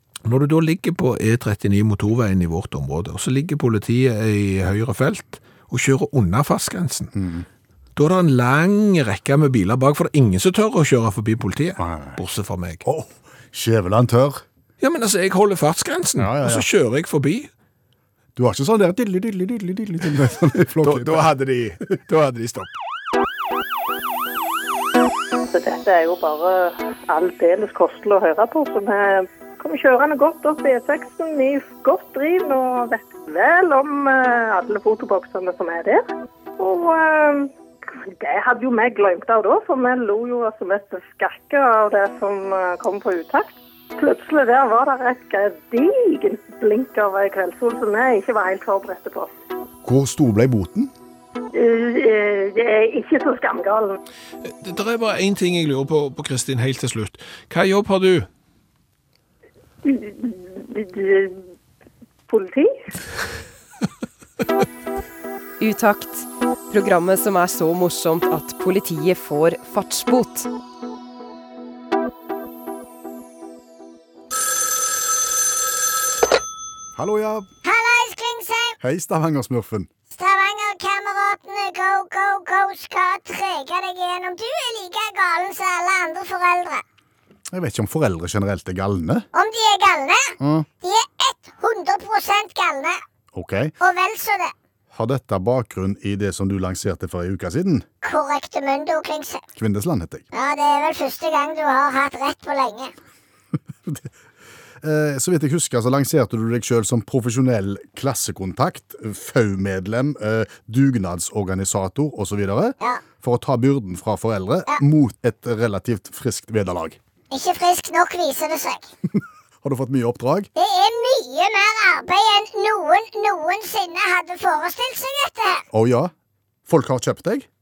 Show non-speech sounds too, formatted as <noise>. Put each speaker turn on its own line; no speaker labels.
når du da ligger på E39 motorveien i vårt område, og så ligger politiet i høyre felt og kjører unna fartsgrensen, da er det en lang rekke med biler bak, for det er ingen som tør å kjøre forbi politiet, bortsett fra meg.
Åh, Skjæveland tørr.
Ja, men altså, jeg holder fartsgrensen,
Ja, ja, ja.
og så kjører jeg forbi.
Du har ikke sånn der dille, dille, dille, dille, dille,
<laughs>
sånn flåkete.
hadde de, da hadde de stoppet.
Så dette er jo bare aldeles kostelig å høre på. Så vi kommer kjørende godt opp E6-en i godt driv og vet vel om eh, alle fotoboksene som er der. Og eh, det hadde jo vi glemt av da, for vi lo jo som et skakke av det som eh, kom på utakt. Plutselig der var det et gedigent blink av ei kveldssol som vi ikke var helt forberedte på.
Hvor stor ble boten?
Eh, eh, Jeg er ikke så skamgalen.
Det det er bare én ting jeg lurer på, på Kristin, helt til slutt. Hva jobb har du?
Eh, Politi?
Utakt. Programmet som er så morsomt at politiet får fartsbot.
Hallo, ja.
Hallais, Klingsheim!
Hei, Stavanger-smurfen.
Stavanger-kameratene, go, go, go skal trege deg igjennom. Du er like galen som alle andre foreldre.
Jeg vet ikke om foreldre generelt er galne.
Om de er galne?
Mm.
De er 100 galne,
Ok.
og vel så det.
Har dette bakgrunn i det som du lanserte for en uke siden?
Korrekte mundo, Klingsheim.
Kvindesland heter jeg.
Ja, det er vel første gang du har hatt rett på lenge.
Eh, så vidt jeg husker, så lanserte du deg sjøl som profesjonell klassekontakt, FAU-medlem, eh, dugnadsorganisator osv.
Ja.
for å ta byrden fra foreldre mot et relativt friskt vederlag.
Ikke frisk nok, viser det seg.
Har du fått mye oppdrag?
Det er mye mer arbeid enn noen noensinne hadde forestilt seg dette her.
Å ja. Folk har kjøpt deg?